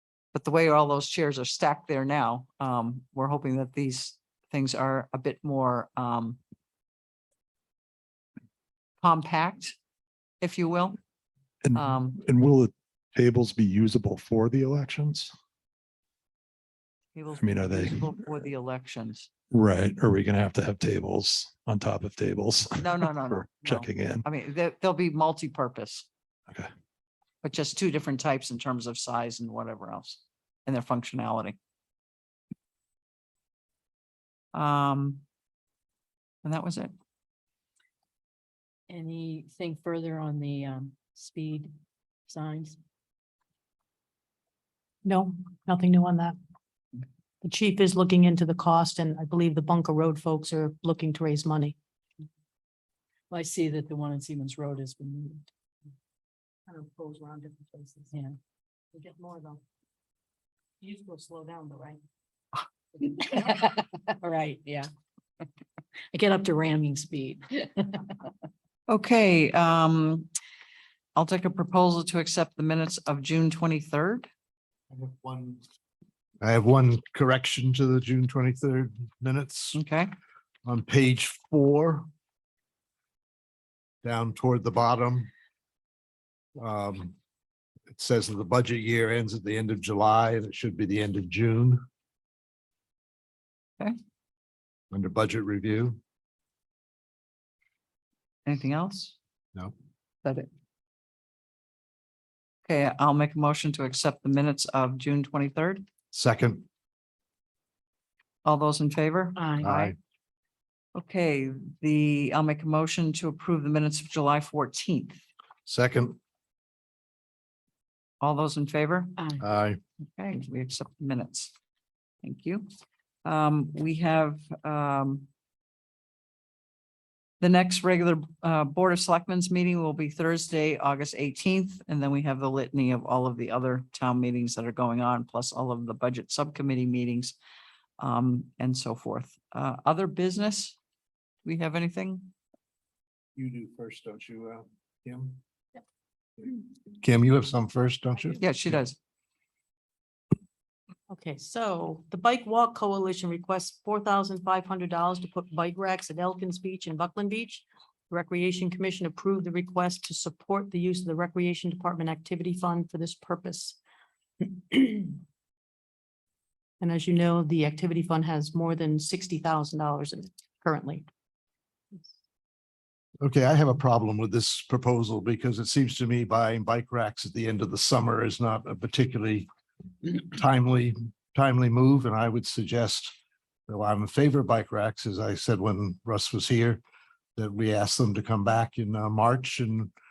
But the way all those chairs are stacked there now, um, we're hoping that these things are a bit more, um, compact, if you will. and, Um, and will the tables be usable for the elections? I I mean, are they- For the elections. Right, are we gonna have to have tables on top of tables? No, no, no, no, For no. checking in, I mean, they, they'll be multi-purpose. Okay. But just two different types in terms of size and whatever else and their functionality. Um. And that was it. Anything further on the um speed signs? No, nothing new on that. The chief is looking into the cost and I believe the Bunker Road folks are looking to raise money. Well, I see that the one in Siemens Road has been moved. Kind of goes around different places. Yeah. We get more though. You will slow down though, right? Right, yeah. I get up to ramming speed. Okay, um. I'll take a proposal to accept the minutes of June twenty-third. I have one. I have one correction to the June twenty-third minutes Okay, on page four. Down toward the bottom. Um, it says that the budget year ends at the end of July and it should be the end of June. Okay. Under budget review, anything else? no, That it. Okay, I'll make a motion to accept the minutes of June twenty-third. second, All those in favor? I aye, Okay, the, I'll make a motion to approve the minutes of July fourteenth. second, All those in favor? Um, aye, Okay, we accept the minutes. Thank you. Um, we have, um, the next regular, uh, Board of Selectmen's meeting will be Thursday, August eighteenth, and then we have the litany of all of the other town meetings that are going on, plus all of the budget subcommittee meetings, um, and so forth. Uh, other business? Do we have anything? You do first, don't you, uh, Kim? Kim, you have some first, don't you? Yeah, she does. Okay, so the Bike Walk Coalition requests four thousand five hundred dollars to put bike racks at Elkins Beach and Buckland Beach. Recreation Commission approved the request to support the use of the Recreation Department Activity Fund for this purpose. And as you know, the Activity Fund has more than sixty thousand dollars in it currently. Okay, I have a problem with this proposal because it seems to me buying bike racks at the end of the summer is not a particularly timely, timely move, and I would suggest, though I'm in favor of bike racks, as I said when Russ was here, that we ask them to come back in uh, March and